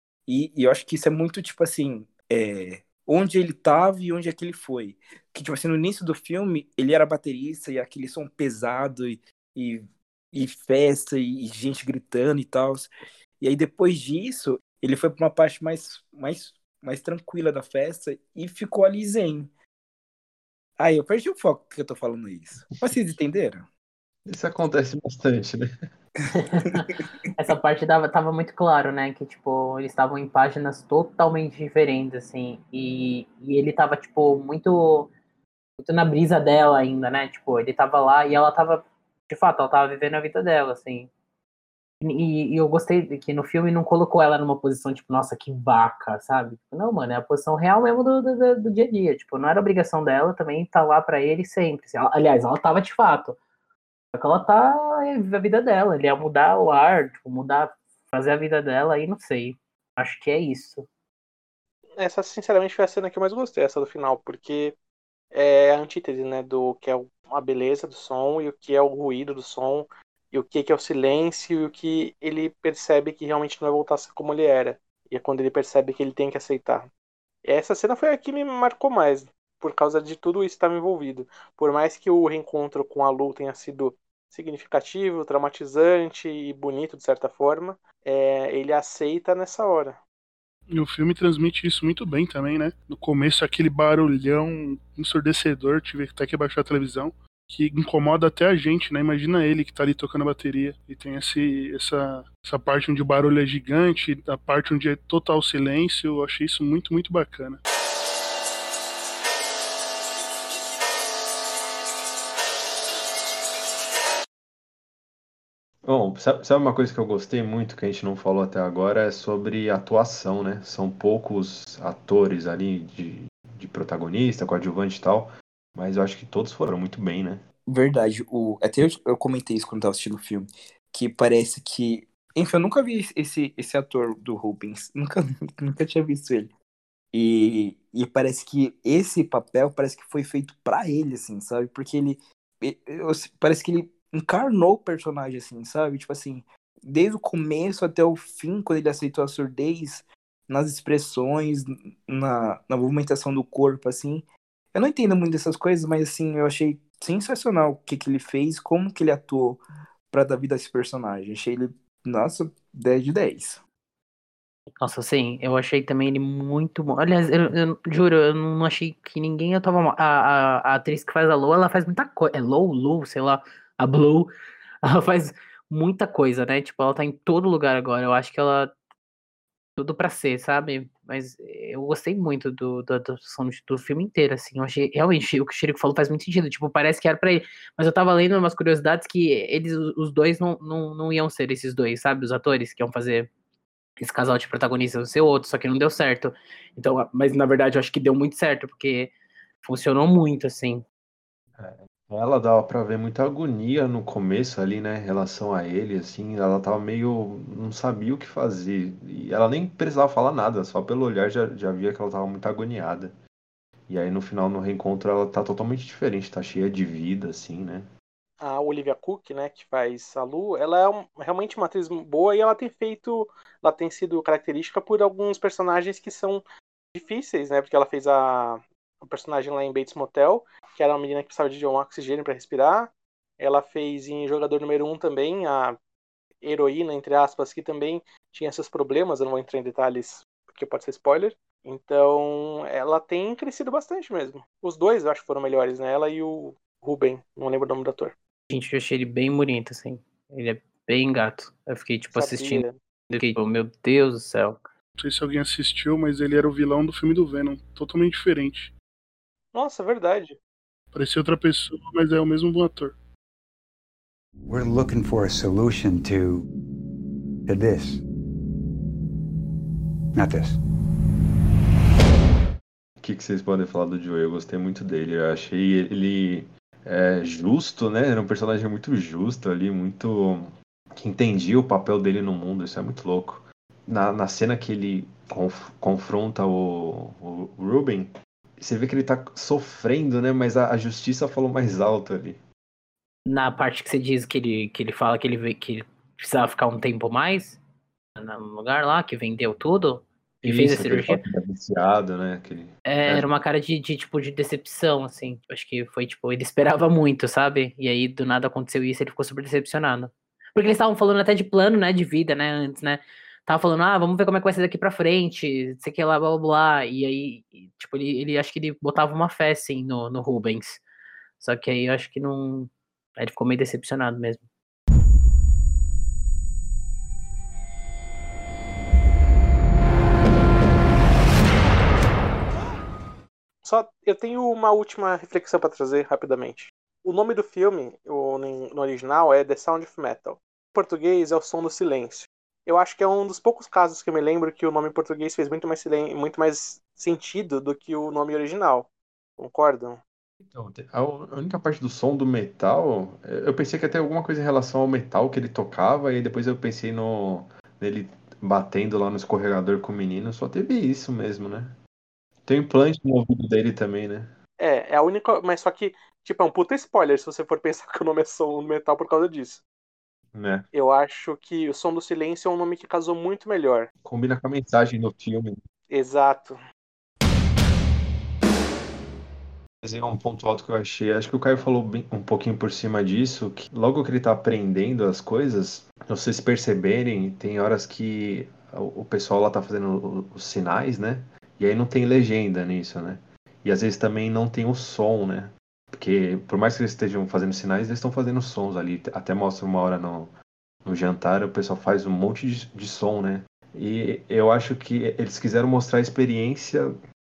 E, e eu acho que isso é muito, tipo assim, é, onde ele tava e onde é que ele foi. Que, tipo assim, no início do filme, ele era baterista e aquele som pesado e, e, e festa e, e gente gritando e tal. E aí, depois disso, ele foi pra uma parte mais, mais, mais tranquila da festa e ficou ali zen. Aí eu perdi o foco que eu tô falando isso. Mas Vocês entenderam? Isso acontece bastante, né? Essa parte dava, tava muito claro, né? Que, tipo, eles estavam em páginas totalmente diferentes, assim. E, e ele tava, tipo, muito, muito na brisa dela ainda, né? Tipo, ele tava lá e ela tava, de fato, ela tava vivendo a vida dela, assim. E, e eu gostei que no filme não colocou ela numa posição, tipo, nossa, que vaca, sabe? Tipo, não, mano, é a posição real mesmo do, do, do- dia a dia. Tipo, não era obrigação dela também estar lá pra ele sempre. assim. Aliás, ela tava de fato. Só que ela tá a vida dela. Ele ia mudar o ar, tipo, mudar, fazer a vida dela aí, não sei. Acho que é isso. Essa, sinceramente, foi a cena que eu mais gostei, essa do final, porque é a antítese, né, do que é a beleza do som e o que é o ruído do som, e o que é o silêncio e o que ele percebe que realmente não vai voltar a ser como ele era. E é quando ele percebe que ele tem que aceitar. Essa cena foi a que me marcou mais, por causa de tudo isso que estava envolvido. Por mais que o reencontro com a Lu tenha sido significativo, traumatizante e bonito de certa forma, é, ele aceita nessa hora. E o filme transmite isso muito bem também, né? No começo, aquele barulhão ensurdecedor, tive até que baixar a televisão, que incomoda até a gente, né? Imagina ele que tá ali tocando a bateria e tem esse, essa, essa parte onde o barulho é gigante, a parte onde é total silêncio. Eu achei isso muito, muito bacana. Bom, sabe, uma coisa que eu gostei muito que a gente não falou até agora é sobre atuação, né? São poucos atores ali de, de protagonista, coadjuvante e tal, mas eu acho que todos foram muito bem, né? Verdade. O, até eu, eu comentei isso quando tava assistindo o filme. Que parece que. Enfim, eu nunca vi esse, esse ator do Rubens. Nunca, nunca tinha visto ele. E, e parece que esse papel parece que foi feito pra ele, assim, sabe? Porque ele. e- eu- parece que ele encarnou o personagem, assim, sabe? Tipo assim, desde o começo até o fim, quando ele aceitou a surdez, nas expressões, na, na movimentação do corpo, assim. Eu não entendo muito dessas coisas, mas assim, eu achei sensacional o que, que ele fez, como que ele atuou pra dar vida a esse personagem. Achei ele Nossa, 10 de 10. Nossa, sim, eu achei também ele muito bom. Aliás, eu, eu juro, eu não achei que ninguém eu tava mal. A, a, a atriz que faz a Lou, ela faz muita coisa. É Lou, Lou, sei lá, a Blue. Ela faz muita coisa, né? Tipo, ela tá em todo lugar agora. Eu acho que ela. Tudo pra ser, sabe? Mas eu gostei muito do, da atuação do filme inteiro, assim. Eu achei, realmente, o que o Chirico falou faz muito sentido. Tipo, parece que era pra ele. Mas eu tava lendo umas curiosidades que eles, os dois, não, não, não iam ser esses dois, sabe? Os atores que iam fazer esse casal de protagonistas ser outro, só que não deu certo. Então, mas na verdade eu acho que deu muito certo, porque funcionou muito, assim. Ela dava pra ver muita agonia no começo ali, né, em relação a ele, assim, ela tava meio, não sabia o que fazer, e ela nem precisava falar nada, só pelo olhar já, já via que ela tava muito agoniada. E aí no final, no reencontro, ela tá totalmente diferente, tá cheia de vida, assim, né. a Olivia Cook, né, que faz a Lu, ela é um- realmente uma atriz boa e ela tem feito, ela tem sido característica por alguns personagens que são difíceis, né, porque ela fez a, o personagem lá em Bates Motel, que era uma menina que precisava de um oxigênio para respirar. Ela fez em Jogador Número 1 também, a heroína, entre aspas, que também tinha seus problemas, eu não vou entrar em detalhes porque pode ser spoiler. Então, ela tem crescido bastante mesmo. Os dois eu acho que foram melhores, né? Ela e o Ruben, não lembro o nome do ator. Gente, eu achei ele bem bonito, assim. Ele é bem gato. Eu fiquei, tipo, Sabia. assistindo. Eu fiquei, tipo, meu Deus do céu. Não sei se alguém assistiu, mas ele era o vilão do filme do Venom. Totalmente diferente. Nossa, verdade. Parecia outra pessoa, mas é o mesmo bom ator. We're looking for a solution to to this. Not this. O que, que vocês podem falar do Joey? Eu gostei muito dele. Eu achei ele é, justo, né? Era um personagem muito justo ali, muito. que entendia o papel dele no mundo. Isso é muito louco. Na, na cena que ele conf- confronta o, o Ruben, você vê que ele tá sofrendo, né? Mas a, a justiça falou mais alto ali. Na parte que você diz que ele, que ele fala que ele, vê- que ele precisava ficar um tempo mais no lugar lá, que vendeu tudo, e fez a cirurgia. tá viciado, né? Aquele... É, É. Era uma cara de, de, tipo, de decepção, assim. Acho que foi, tipo, ele esperava muito, sabe? E aí, do nada, aconteceu isso ele ficou super decepcionado. Porque eles estavam falando até de plano, né, de vida, né, antes, né? Tava falando, ah, vamos ver como é que vai ser daqui pra frente, sei que lá, blá, blá, blá. E aí, tipo, ele, ele, acho que ele botava uma fé, assim, no, no Rubens. Só que aí, eu acho que não... Aí ele ficou meio decepcionado mesmo. Só eu tenho uma última reflexão para trazer rapidamente. O nome do filme, no original, é The Sound of Metal. Em português é O Som do Silêncio. Eu acho que é um dos poucos casos que eu me lembro que o nome em português fez muito mais, muito mais sentido do que o nome original. Concordam? Então, a única parte do som do metal, eu pensei que ter alguma coisa em relação ao metal que ele tocava, e depois eu pensei no nele batendo lá no escorregador com o menino, só teve isso mesmo, né? Tem um implante no ouvido dele também, né? É, é a única. Mas só que, tipo, é um puta spoiler se você for pensar que o nome é som do metal por causa disso. Né? Eu acho que o Som do Silêncio é um nome que casou muito melhor. Combina com a mensagem do filme. Exato. Mas é um ponto alto que eu achei. Acho que o Caio falou bem- um pouquinho por cima disso, que logo que ele tá aprendendo as coisas, vocês perceberem, tem horas que o pessoal lá tá fazendo os sinais, né? E aí não tem legenda nisso, né? E às vezes também não tem o som, né? Porque por mais que eles estejam fazendo sinais, eles estão fazendo sons ali. Até mostra uma hora no, no jantar, o pessoal faz um monte de, de som, né? E eu acho que eles quiseram mostrar a experiência